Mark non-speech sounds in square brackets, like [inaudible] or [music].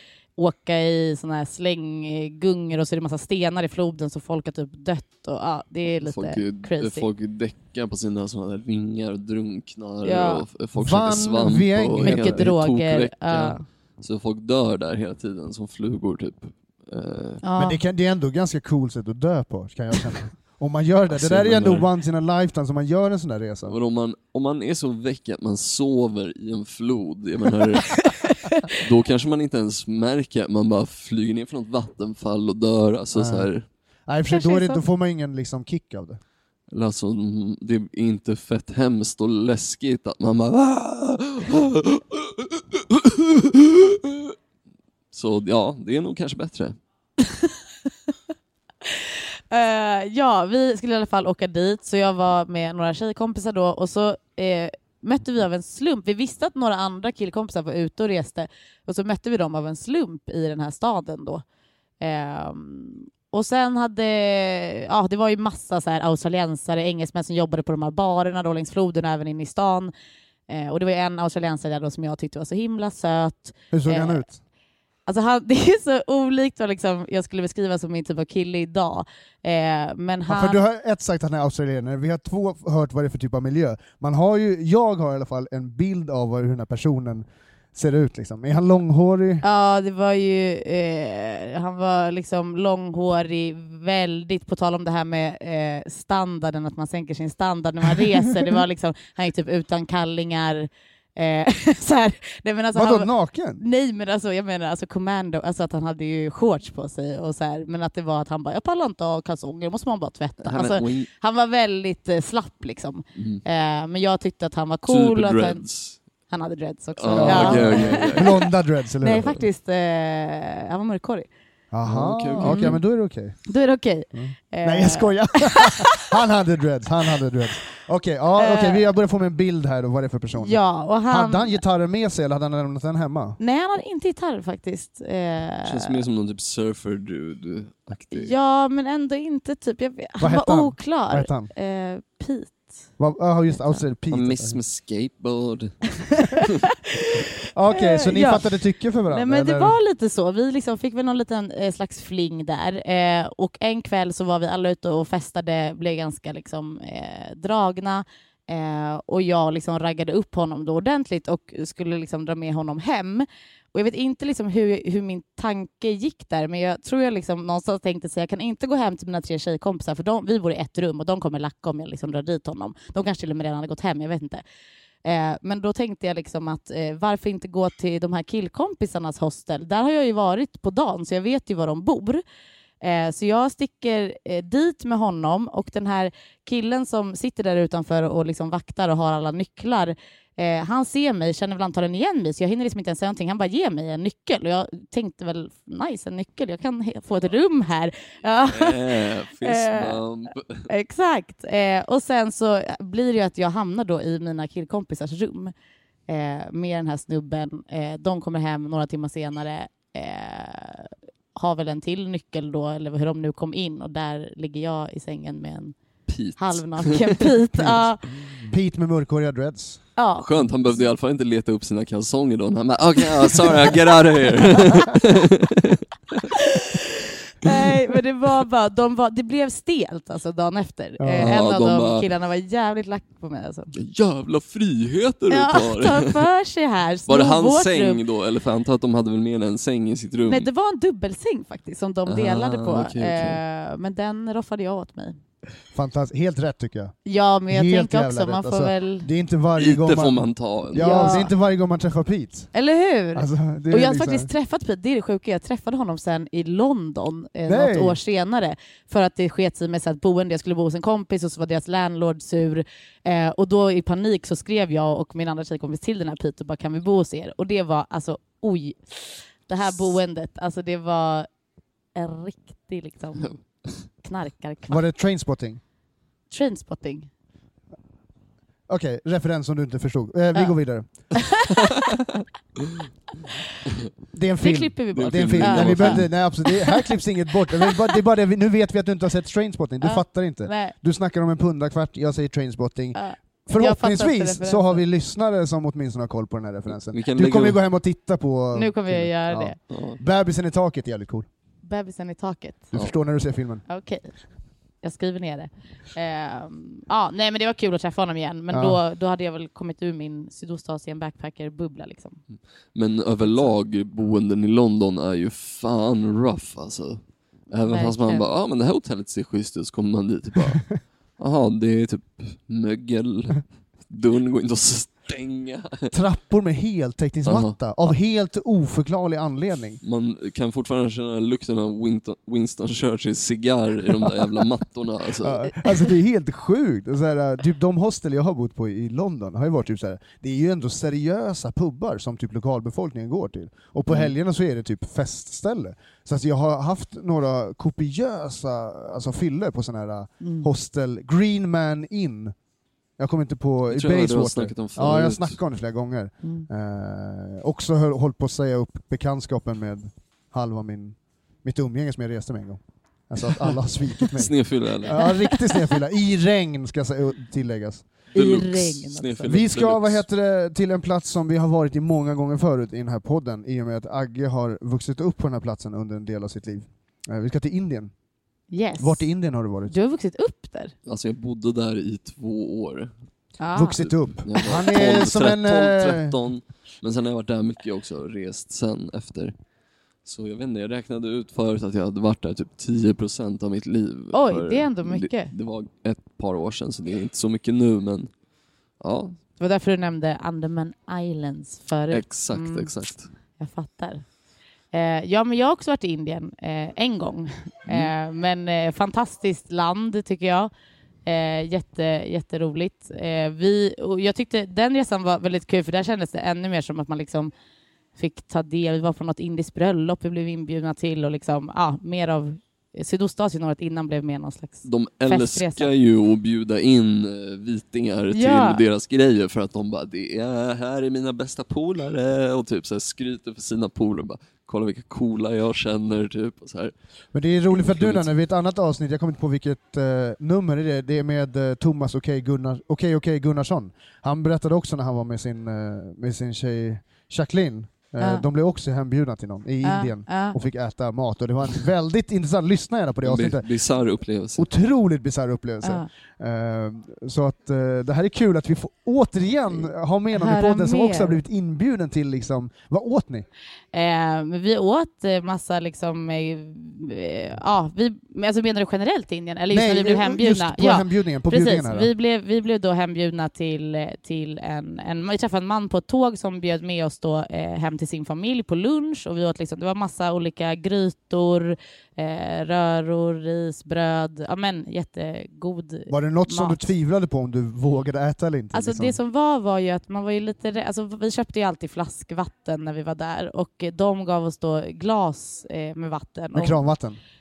åka i såna här slänggungor och så är det massa stenar i floden så folk har typ dött och ja, det är lite folk, är- crazy. folk däckar på sina såna där vingar och drunknar Ja. och f- folk Van käkar svamp Vieng. och Mycket hela- det är droger. tokvecka. Ja. Så folk dör där hela tiden som flugor typ. Eh, Men Ja. det, kan, det är ändå ganska coolt sätt att dö på, kan jag känna. Om man gör det. Det Alltså, där är men ändå där- once in a lifetime som man gör en sån där resa. men om, man, om man är så väck att man sover i en flod, jag [laughs] menar, då kanske man inte ens märker att man bara flyger ner från ett vattenfall och dör. Alltså, Nej. så här, Nej, för Kanske då, är är det, så. då får man ingen liksom kick av det. eller alltså, mm, det är inte fett hemskt och läskigt att man bara... "Ah!" Så ja, det är nog kanske bättre. Eh, ja, vi skulle i alla fall åka dit, så jag var med några tjejkompisar då och så eh, mötte vi av en slump, vi visste att några andra killkompisar var ute och reste och så mötte vi dem av en slump i den här staden då. Ehm, och sen hade, ja det var ju massa så här australiensare, engelsmän som jobbade på de här barerna då längs floden och även in i stan. Eh, och det var ju en australiensare där då som jag tyckte var så himla söt Hur såg Eh, han ut? Alltså han, [laughs] det är så olikt vad liksom, jag skulle beskriva som min typ av kille idag. Eh, men Ja, för du han... har ett sagt att han är australienare, vi har två hört vad det är för typ av miljö. Man har ju, jag har i alla fall en bild av vad- hur den här personen ser ut. Liksom. Är han långhårig? Ja, det var ju... Eh, han var liksom långhårig, väldigt... På tal om det här med eh, standarden, att man sänker sin standard när man reser. det var liksom, han gick typ utan kallingar. Eh, [laughs] så här. Nej, men alltså, han Vadå, var- naken? Nej men alltså jag menar alltså commando, alltså att han hade ju shorts på sig och så här, men att det var att han bara jag pallar inte ha kalsonger, måste man bara tvätta. Han är- Alltså, oj. Han var väldigt eh, slapp liksom. Mm. Eh, men jag tyckte att han var cool. Typ och att han, dreads. han hade dreads också. Ah, Ja. okej, okej, okej. Blonda dreads, eller Nej hur? faktiskt, eh, han var mörkhårig. Aha, Okej, okej, okej. men då är det okej. Då är det okej. Mm. Eh, Nej, jag [laughs] skojar. han hade dreads, han hade dreads. Okej, ja, Eh. okej, vi jag börjar få med en bild här då, vad det är för person. Ja, och han... Hade han gitarren med sig eller hade han lämnat den hemma? Nej han hade inte gitarr faktiskt. Eh, Känns mer som någon typ surfer-dude-aktig. ja men ändå inte typ, jag, vet- Vad han hette var han? Vad oklar. hette han? Eh, Pete. Vad- Ja, just Australian Pete. Han miss med [laughs] skateboard. Okej, så ni Ja. fattade tycke för varandra? Nej, men det eller? var lite så. Vi liksom fick väl någon liten eh, slags fling där. Eh, och en kväll så var vi alla ute och festade, blev ganska liksom, eh, dragna. Eh, och jag liksom raggade upp honom då ordentligt och skulle liksom dra med honom hem. Och jag vet inte liksom hur, hur min tanke gick där, men jag tror jag liksom någonstans tänkte att jag kan inte gå hem till mina tre tjejkompisar, för de, vi bor i ett rum och de kommer lacka om jag liksom drar dit honom. De kanske till och med redan hade gått hem, jag vet inte. Eh, men då tänkte jag liksom att eh, varför inte gå till de här killkompisarnas hostel? Där har jag ju varit på dagen, så jag vet ju var de bor. Eh, så jag sticker eh, dit med honom och den här killen som sitter där utanför och liksom vaktar och har alla nycklar, eh, han ser mig, känner väl antagligen igen mig, så jag hinner liksom inte ens säga någonting. Han bara ger mig en nyckel och jag tänkte väl nice, en nyckel, jag kan he- få ett rum här. Ja. Eh, Fistbump. Eh, Exakt. Eh, och sen så blir det ju att jag hamnar då i mina killkompisars rum. eh, med den här snubben. Eh, de kommer hem några timmar senare, eh, har väl en till nyckel då, eller hur de nu kom in, och där ligger jag i sängen med en Pete. [laughs] halvnaken Pete. ja, Pete med mörkhåriga dreads. ja. Skönt, han behövde i alla fall inte leta upp sina kalsonger då. Han bara, okej, okay, sorry, get out of [laughs] here. Nej, men det var bara, de var, det blev stelt alltså dagen efter. Ja. Eh, en Ja, av de de, bara- killarna var jävligt lack på mig alltså. Jävla friheter du Ja, ta tar. för sig här. Var det snor hans vårt säng rum. då? Eller för jag antar att de hade väl med en säng i sitt rum? Mm. Nej, det var en dubbelsäng faktiskt som de Ah, delade på. okej, okej. Eh, Men den roffade jag åt mig. Fantastiskt. Helt rätt tycker jag. Ja, men jag Helt tänker jävla också, man rätt, får alltså. väl... Det är inte varje gång Lite man... får man ta en. Ja, Ja. det är inte varje gång man träffar Pete. Eller hur? Alltså, det är och jag har liksom- faktiskt träffat Pete, det är det sjuka, jag träffade honom sen i London eh, Nej. något år senare för att det sket sig med så att boende, jag skulle bo hos en kompis och så var deras landlord sur eh, och då i panik så skrev jag och min andra tjejkompis till den här Pete och bara kan vi bo hos er? Och det var alltså oj, det här boendet, alltså det var en [laughs] riktig liksom knarkarkvart. Var det trainspotting? Trainspotting. Okej, referens som du inte förstod. Eh, vi Ja. går [laughs] vidare. det är en Det film. klipper vi Det är bort. Det är en film. Ja. Nej, vi behöver, inte- nej, absolut. Det, här klipps inget bort. Det är bara, det är bara det, vi- nu vet vi att du inte har sett Trainspotting, du Ja. fattar inte. Nej, Du snackar om en pundarkvart, jag säger Trainspotting. ja. Jag fattar inte Förhoppningsvis så har vi referensen. lyssnare som åtminstone har koll på den här referensen. Vi kan alltså. Du lägga kommer ju upp- gå hem och titta på... Nu kommer jag filmen. göra Ja. det. Ja. Bebisen i taket är jävligt cool. Bebisen i taket. Du Ja. förstår när du ser filmen. Okej. Jag skriver ner det. Ehm, ja, nej, men det var kul att träffa honom igen, men Ja. då, då hade jag väl kommit ur min Sydostasien backpacker-bubbla. Liksom. Men överlag, boenden i London är ju fan rough alltså. Även fast man Verkligen. bara, ja ah, men det här hotellet ser schysst ut, så kommer man dit och bara, [laughs] jaha det är typ mögel, dörren går inte att stänga. Trappor med heltäckningsmatta, av helt oförklarlig anledning. Man kan fortfarande känna lukten av Winston, Winston Churchills cigarr i de där jävla mattorna [laughs] alltså. Ja, [laughs] alltså det är helt sjukt. Och Så här, typ de hostel jag har bott på i London har ju varit typ så här, det är ju ändå seriösa pubbar som typ lokalbefolkningen går till. Och på Mm. helgerna så är det typ festställe. Så att jag har haft några kopiösa alltså, fyller på sådana här Mm. hostel, Green Man Inn. Jag kommer inte på, i Jag tror jag du har Bayswater. snackat om Ja, jag har förut. snackat om det flera gånger. Mm. Eh, också höll, hållit på att säga upp bekantskapen med halva min, mitt umgänge som jag reste med en gång. Alltså att alla har svikit [laughs] mig. Snedfylla eller? Ja, riktig snedfylla. I regn ska sä- tilläggas. I Deluxe. regn. Snedfylla Också. Vi ska, deluxe. vad heter det, till en plats som vi har varit i många gånger förut i den här podden, i och med att Agge har vuxit upp på den här platsen under en del av sitt liv. Eh, Vi ska till Indien. Yes. Vart i Indien har du varit? Du har vuxit upp där. Alltså jag bodde där i två år. Ja. Vuxit upp. När jag var Han är 12, som en, 13, eh, 13. Men sen har jag varit där mycket också och rest sen efter. Så jag vet inte, jag räknade ut förut att jag hade varit där typ 10% av mitt liv. Oj, För det är ändå mycket. Det, det var ett par år sedan så det är inte så mycket nu men ja, Det var därför du nämnde Andaman Islands förut. exakt, Mm. exakt. Jag fattar. Eh, ja, men jag har också varit i Indien eh, en gång. Mm. Eh, men eh, fantastiskt land tycker jag. Eh, jätte, jätteroligt. Eh, vi, och jag tyckte den resan var väldigt kul för där kändes det ännu mer som att man liksom fick ta del. Vi var på något indiskt bröllop vi blev inbjudna till och liksom, ja, mer av Sydostasien året innan blev mer någon slags... De Festresa. älskar ju att bjuda in eh, vitingar Ja. till deras grejer för att de bara det är, här är mina bästa polare och typ så här skryter för sina polare bara kolla vilka coola jag känner typ och så här. Men det är roligt för att du Otroligt. nämner vid ett annat avsnitt, jag kommer inte på vilket eh, nummer det är, det är med eh, Thomas Okej Gunnar, Okej Okej Gunnarsson. Han berättade också när han var med sin, eh, med sin tjej Jacqueline, eh, Ja. de blev också hembjudna till någon i Indien Ja, och fick äta mat och det var en väldigt [laughs] intressant, lyssna gärna på det Bi- avsnittet. Bisarr upplevelse. Otroligt bisarr ja, upplevelse. ja. Eh, så att eh, det här är kul att vi får återigen ha med någon i Höra podden som mer. också har blivit inbjuden till liksom, vad åt ni? Eh, men vi åt eh, massa liksom... eh, Eh, ja, vi, men alltså menar du generellt i Indien? Eller just när vi blev eh, hembjudna? Just på ja. hembjudningen, på Precis, bjudningen här. vi blev, vi blev då hembjudna till, eh, till en, en, vi träffade en man på ett tåg som bjöd med oss då, eh, hem till sin familj på lunch och vi åt liksom, det var massa olika grytor, eh, röror, ris, bröd. Ja men jättegod Var det något som du Mat. tvivlade på om du vågade äta eller inte? Alltså liksom? det som var var ju att man var ju lite rä- alltså vi köpte ju alltid flaskvatten när vi var där och eh, de gav oss då glas eh, med vatten. Med Och- kranvatten?